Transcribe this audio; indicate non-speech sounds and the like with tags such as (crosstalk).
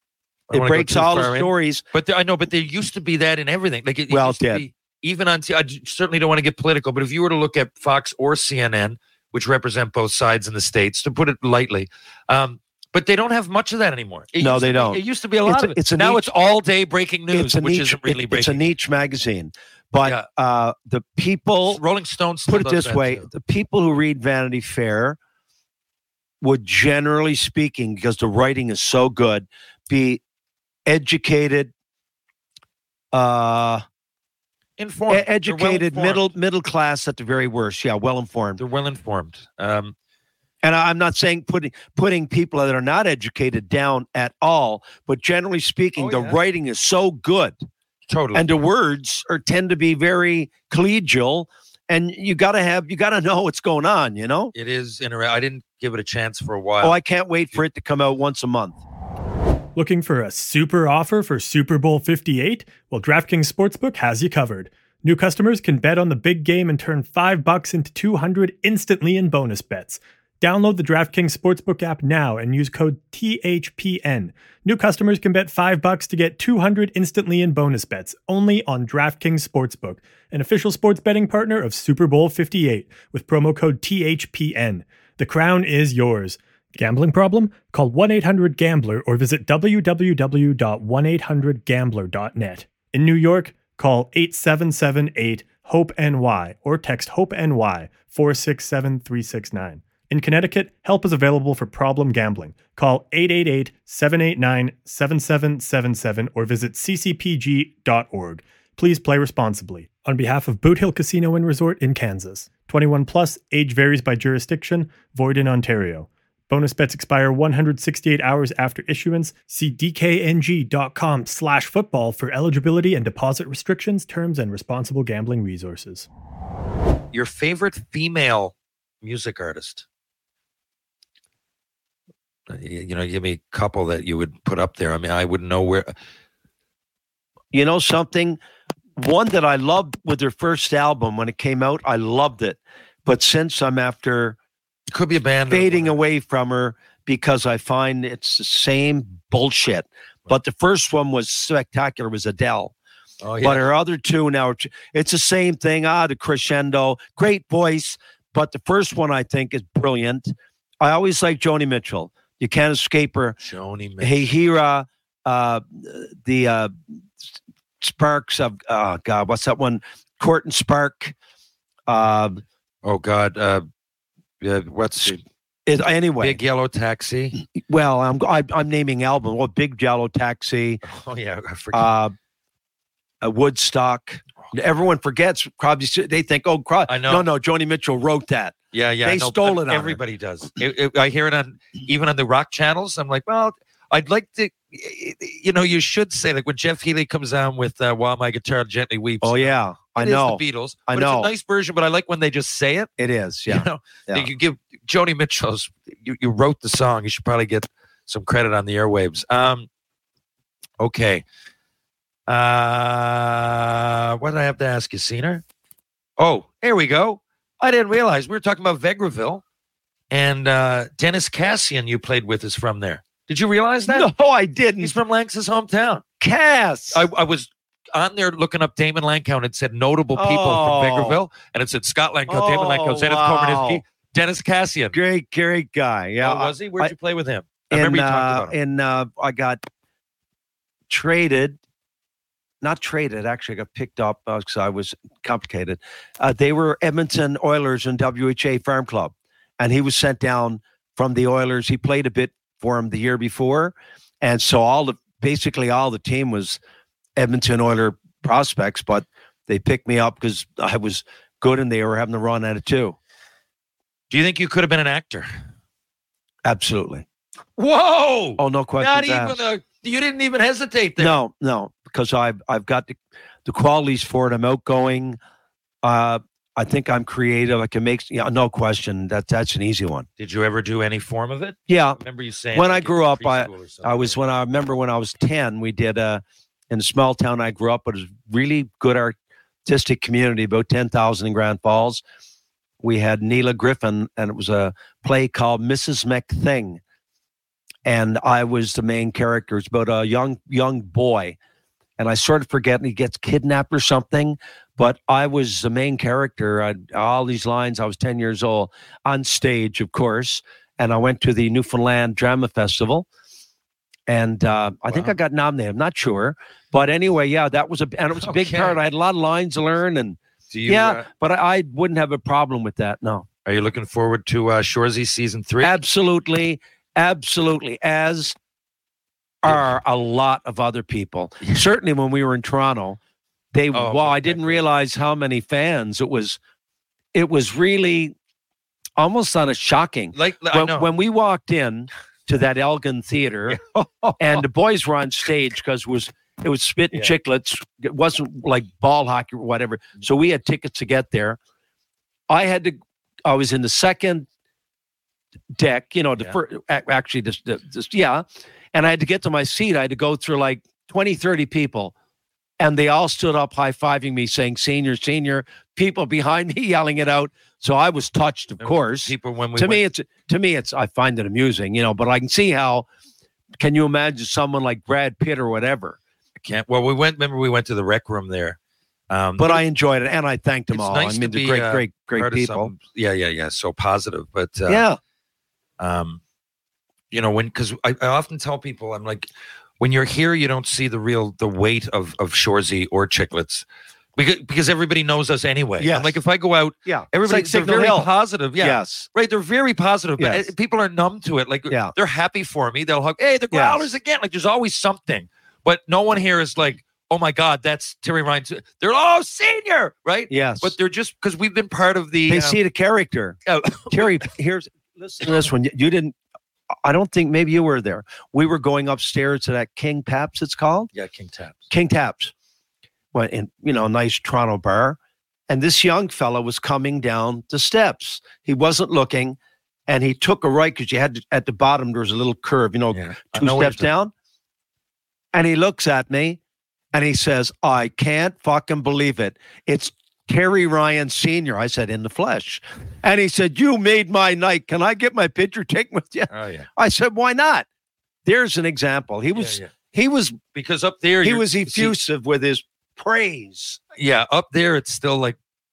I don't It wanna go breaks too all far the in, stories. but there, I know, but there used to be that in everything. Like it, it Well, used it to did. be even on. T- I j- certainly don't want to get political, but if you were to look at Fox or CNN, which represent both sides in the states, to put it lightly, um, but they don't have much of that anymore. It No, used they to be- don't. It used to be a lot It's a- of it. it's a now niche- it's all day breaking news, it's a which niche. isn't really it- it's a breaking. niche magazine, but Yeah. uh, the people Rolling Stone. still put it does this that way: too. the people who read Vanity Fair would, generally speaking, because the writing is so good, be educated. Uh, e- informed, They're educated, well-informed. middle middle class at the very worst. Yeah, well informed. They're well informed. Um, And I- I'm not saying putting putting people that are not educated down at all, but generally speaking, Oh, the yeah. writing is so good, totally. and the words are tend to be very collegial, and you gotta have you gotta know what's going on, you know. it is interesting. I didn't give it a chance for a while. Oh, I can't wait for it to come out once a month. Looking for a super offer for Super Bowl 58? Well, DraftKings Sportsbook has you covered. New customers can bet on the big game and turn 5 bucks into 200 instantly in bonus bets. Download the DraftKings Sportsbook app now and use code THPN. New customers can bet 5 bucks to get 200 instantly in bonus bets only on DraftKings Sportsbook, an official sports betting partner of Super Bowl 58 with promo code THPN. The crown is yours. Gambling problem? Call 1 800 Gambler or visit www.1800Gambler.net. In New York, call 8778 HOPE NY E or text HOPE NY 467 369. In Connecticut, help is available for problem gambling. Call 888 789 7777 or visit ccpg.org. Please play responsibly. On behalf of Boot Hill Casino and Resort in Kansas, 21 plus, age varies by jurisdiction, void in Ontario. Bonus bets expire 168 hours after issuance. See dkng.com slash football for eligibility and deposit restrictions, terms, and responsible gambling resources. Your favorite female music artist? Uh, y- You know, give me a couple that you would put up there. I mean, I wouldn't know where. You know something? One that I loved with her first album when it came out, I loved it. But since I'm after It could be a band. or- fading away from her because I find it's the same bullshit. But the first one was spectacular, was Adele. Oh, But yeah. her other two now, are- it's the same thing. Ah, the crescendo, great voice. But the first one I think is brilliant. I always like Joni Mitchell. You can't escape her. Joni Mitchell. Hey Hira, uh, the uh, S- Sparks of oh God, what's that one? Court and Spark. Uh, Oh, God. Uh, yeah, what's the- it, anyway, Big Yellow Taxi? well, I'm I, I'm naming album. Well, Big Jello Taxi, Oh, yeah. I forget. uh, uh, Woodstock. Everyone forgets Crosby. Stills- They think, oh, Crosby. Oh. I know. No, no, Joni Mitchell wrote that. Yeah, yeah. I They know, but stole it on her. Everybody does. It- it- I hear it on even on the rock channels. I'm like, well, I'd like to. You know, you should say like when Jeff Healy comes on with uh, "While My Guitar Gently Weeps." Oh yeah, I it is know. the Beatles. I but know. It's a nice version, but I like when they just say it. It (laughs) is. You Yeah. know, Yeah. Like, you give Joni Mitchell's. You, you wrote the song. You should probably get some credit on the airwaves. Um, okay. Uh, what did I have to ask you, Cena? Oh, here we go. I didn't realize we were talking about Vegreville, and uh, Dennis Cassian, you played with, is from there. Did you realize that? No, I didn't. He's from Lanx's hometown. Cass. I, I was on there looking up Damon Lancow and it said notable people Oh. from Vegreville. And it said Scott Lancow, Damon Lancow, Dennis wow. Coburn, Dennis Cassian. great, great guy. Yeah. Oh, was he? Where'd I- you play with him? I and, remember you uh, talked about him. And uh, I got traded, not traded. Actually, I got picked up because I was complicated. Uh, they were Edmonton Oilers and WHA Farm Club, and he was sent down from the Oilers. He played a bit for him the year before, and so all the basically all the team was Edmonton Oiler prospects, but they picked me up because I was good and they were having a run at it too. Do you think you could have been an actor? Absolutely. Whoa! Oh, no question. Not even a, you uh, didn't even hesitate there. No, no, because I've I've got the, the qualities for it. I'm outgoing. Uh, I think I'm creative. I can make yeah, no question that that's an easy one. Did you ever do any form of it? Yeah, I remember you saying When like, I in grew up, I- preschool or something. I was when I remember when I was ten, we did uh, in a small town I grew up, but it was really good artistic community, about ten thousand in Grand Falls. We had Neela Griffin, and it was a play called Mrs. McThing, and I was the main character. It's about a young young boy, and I sort of forget and he gets kidnapped or something. But I was the main character. I, all these lines. I was ten years old on stage, of course, and I went to the Newfoundland Drama Festival, and uh, I think Wow. I got nominated. I'm not sure, but anyway, yeah, that was a and it was a big Okay. part. I had a lot of lines to learn, and Do you, yeah. uh, but I, I wouldn't have a problem with that. No, are you looking forward to uh, Shorzy season three? absolutely, absolutely. As are a lot of (laughs) other people. Certainly, when we were in Toronto, they Oh, wow, I most didn't definitely. realize how many fans it was. It was really almost on a shocking. like, I when, know. when we walked in to that Elgin (laughs) Theater, and the boys were on stage because was it was spit and Yeah. chicklets. It wasn't like ball hockey or whatever. So we had tickets to get there. I had to. I was in the second deck. You know, the Yeah. first actually this, the- this yeah, and I had to get to my seat. I had to go through like 20, 30 people. And they all stood up high fiving me, saying senior, senior, people behind me (laughs) yelling it out. So I was touched, of And course people when we to went- me it's to me it's i find it amusing you know but i can see how can you imagine someone like brad pitt or whatever Mm-hmm. can't. Well, we went. Remember, we went to the rec room there. Um, but i enjoyed it and i thanked them It's all nice i to mean the be, great uh, great great part of people something- Yeah, yeah, yeah. So positive, but uh, yeah Um, you know when because I, I often tell people i'm like when you're here you don't see the real the weight of of shorzy or chicklets because, because everybody knows us anyway Yeah, Yes. i'm like if i go out Yeah. everybody's It's like Signal very Hill. positive yeah Yes. right they're very positive but Yes. uh, people are numb to it like Yeah. they're happy for me they'll hug hey the growlers again like there's always something but no one here is like oh my god that's terry ryan they're all senior right Yes. but they're just because we've been part of the they um, see the character. Oh. (laughs) Terry, here's listen to this one. You didn't. I don't think maybe you were there. We were going upstairs to that King Paps. It's called yeah king taps King Taps. Went in, you know, a nice Toronto bar, and this young fella was coming down the steps. He wasn't looking, and he took a right because you had to, at the bottom there was a little curve, you know, yeah I Oh, two know what steps you're down. And he looks at me and he says, I can't fucking believe it. It's Terry Ryan Sr. I said, in the flesh. And he said, You made my night. Can I get my picture taken with you? talking- oh yeah I said, Why not? There's an example. He Yeah, was yeah. he was because up there he you're- was see, effusive with his praise. yeah up there it's still like